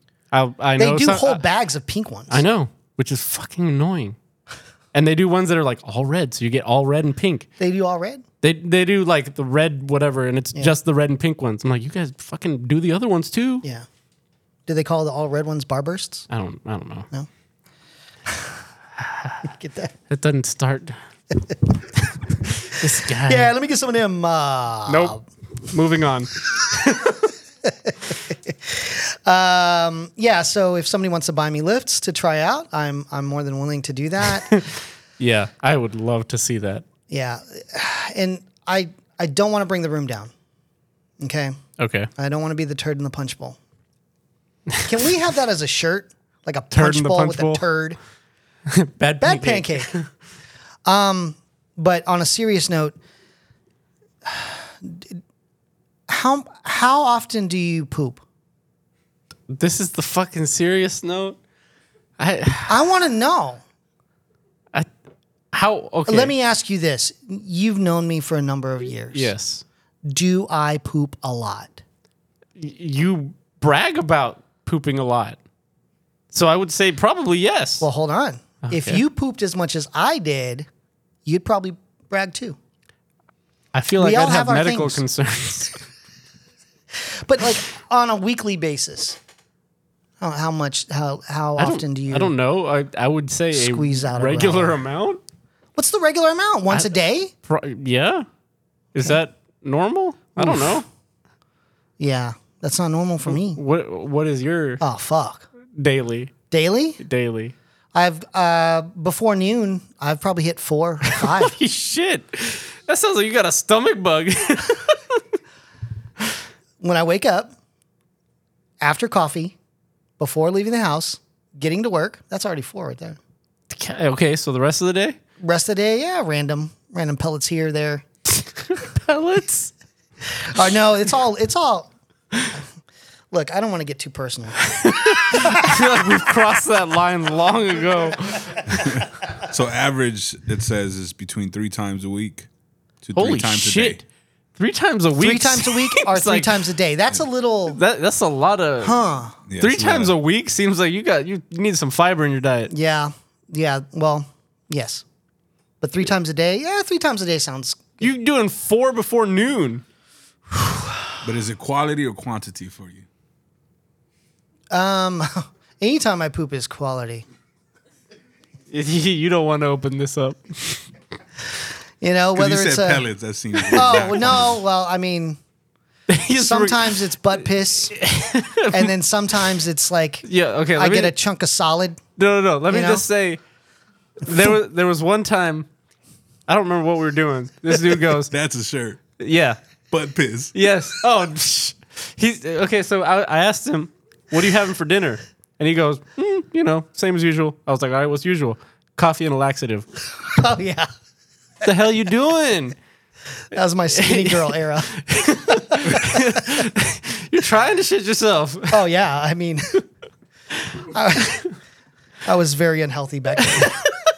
I, I They know do some- whole I- bags of pink ones. I know, which is fucking annoying. And they do ones that are like all red, so you get all red and pink. They do all red? They they do like the red whatever, and it's just the red and pink ones. I'm like, you guys fucking do the other ones too. Yeah. Do they call the all red ones bar bursts? I don't I don't know. No. Get that. It doesn't start. this guy. Yeah, let me get some of them. Uh, Nope. Moving on. Um, yeah, so if somebody wants to buy me lifts to try out, I'm I'm more than willing to do that. Yeah, I would love to see that. yeah, and I I don't want to bring the room down. Okay, Okay. I don't want to be the turd in the punch bowl. Can we have that as a shirt, like a Turd in punch the bowl punch with bowl? a turd? Bad, Bad pancake. um, but on a serious note, how how often do you poop? This is the fucking serious note. I I want to know. I how okay. Let me ask you this: You've known me for a number of years. Yes. Do I poop a lot? Y- You brag about pooping a lot. So I would say probably yes. Well, hold on. If you pooped as much as I did, you'd probably brag too. I feel like we all I'd have, have our medical things. concerns. But like on a weekly basis, how, how much? How how I don't- often do you? I don't know. I, I would say Squeeze a out a regular growler? amount. What's the regular amount? Once a day? Pro- yeah. Is that normal? I don't know. Yeah, that's not normal for me. What what is your Oh fuck. daily Daily? daily? I've uh before noon, I've probably hit four, or five. Shit. That sounds like you got a stomach bug. when I wake up, after coffee, before leaving the house, getting to work, that's already four right there. okay, so the rest of the day? Rest of the day, yeah, random, random pellets here, there. Pellets? Oh no, it's all, it's all. Look, I don't want to get too personal. I feel like we've crossed that line long ago. So average, it says, is between three times a week to Holy three times shit. a day. Three times a week. Three times a week or seems three like- times a day. That's a little, That, that's a lot of huh? Yeah, Three it's lot times of- a week seems like you got you need some fiber in your diet. Yeah, yeah. Well, yes, but three times a day, yeah, three times a day sounds. You doing four before noon. But is it quality or quantity for you? Anytime I poop is quality. you don't want to open this up. You know, 'Cause whether you it's said a pellets, that seems. oh no, well, I mean. He's re- sometimes it's butt piss, and then sometimes it's like yeah. Okay. Let I me, get a chunk of solid. No, no, no. Let me You know? just say, there was there was one time, I don't remember what we were doing. This dude goes, That's a shirt. yeah, Butt piss. yes. Oh, psh. he's okay. So I, I asked him, what are you having for dinner? And he goes, "Mm, you know, same as usual. I was like, all right, what's usual? Coffee and a laxative. Oh yeah, the hell you doing? that was my skinny girl era. You're trying to shit yourself. Oh yeah, I mean, I, I was very unhealthy back then.